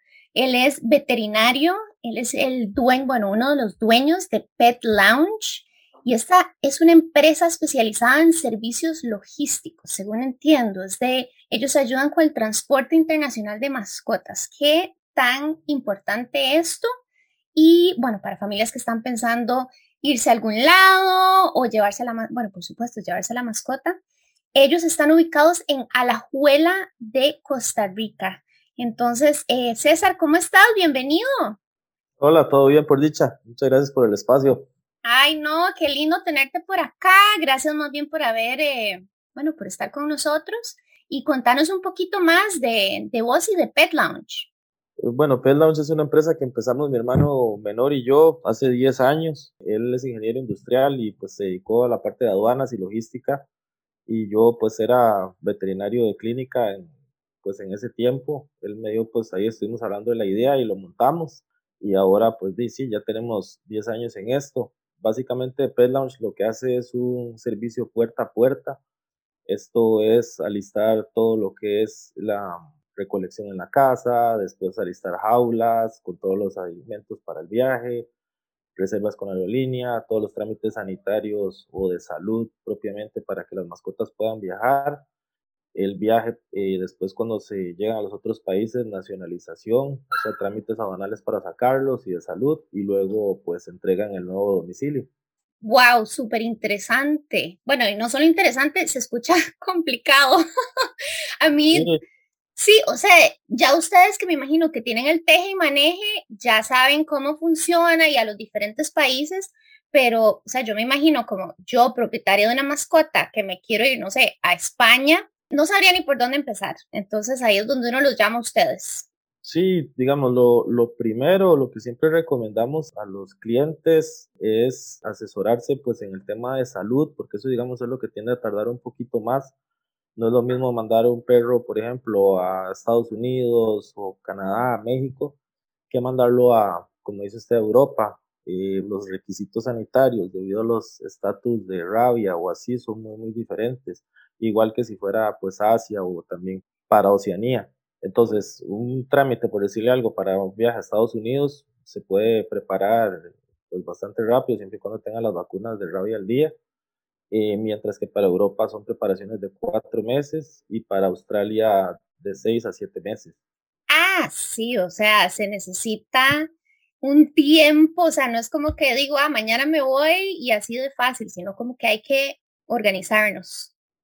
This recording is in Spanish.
Él es veterinario, él es el dueño, bueno, uno de los dueños de Pet Lounge. Y esta es una empresa especializada en servicios logísticos, según entiendo. Es de, ellos ayudan con el transporte internacional de mascotas. ¿Qué tan importante esto? Y bueno, para familias que están pensando irse a algún lado o llevarse la, bueno, por supuesto, llevarse la mascota. Ellos están ubicados en Alajuela de Costa Rica. Entonces, eh, César, ¿cómo estás? Bienvenido. Hola, todo bien por dicha. Muchas gracias por el espacio. Ay, no, qué lindo tenerte por acá. Gracias más bien por haber, eh, bueno, por estar con nosotros y contarnos un poquito más de, de vos y de Pet Lounge. Bueno, Pet Lounge es una empresa que empezamos mi hermano menor y yo hace 10 años. Él es ingeniero industrial y pues se dedicó a la parte de aduanas y logística y yo pues era veterinario de clínica en, pues en ese tiempo. Él me dio pues ahí estuvimos hablando de la idea y lo montamos y ahora pues sí, ya tenemos 10 años en esto. Básicamente Pet Lounge lo que hace es un servicio puerta a puerta. Esto es alistar todo lo que es la recolección en la casa, después alistar jaulas con todos los alimentos para el viaje, reservas con aerolínea, todos los trámites sanitarios o de salud propiamente para que las mascotas puedan viajar, el viaje y después cuando se llegan a los otros países, nacionalización, o sea, trámites aduanales para sacarlos y de salud y luego pues entregan el nuevo domicilio. Wow, súper interesante. Bueno, y no solo interesante, se escucha complicado. a mí... Sí, o sea, ya ustedes que me imagino que tienen el teje y maneje, ya saben cómo funciona y a los diferentes países, pero, o sea, yo me imagino como yo, propietario de una mascota, que me quiero ir, no sé, a España, no sabría ni por dónde empezar. Entonces ahí es donde uno los llama a ustedes. Sí, digamos, lo, lo primero, lo que siempre recomendamos a los clientes es asesorarse pues en el tema de salud, porque eso digamos es lo que tiende a tardar un poquito más no es lo mismo mandar un perro, por ejemplo, a Estados Unidos o Canadá, México, que mandarlo a, como dice usted, a Europa. Los requisitos sanitarios debido a los estatus de rabia o así son muy, muy diferentes. Igual que si fuera pues Asia o también para Oceanía. Entonces, un trámite, por decirle algo, para un viaje a Estados Unidos se puede preparar pues, bastante rápido, siempre y cuando tenga las vacunas de rabia al día eh, mientras que para Europa son preparaciones de cuatro meses y para Australia de seis a siete meses. Ah, sí, o sea, se necesita un tiempo, o sea, no es como que digo, ah, mañana me voy y así de fácil, sino como que hay que organizarnos.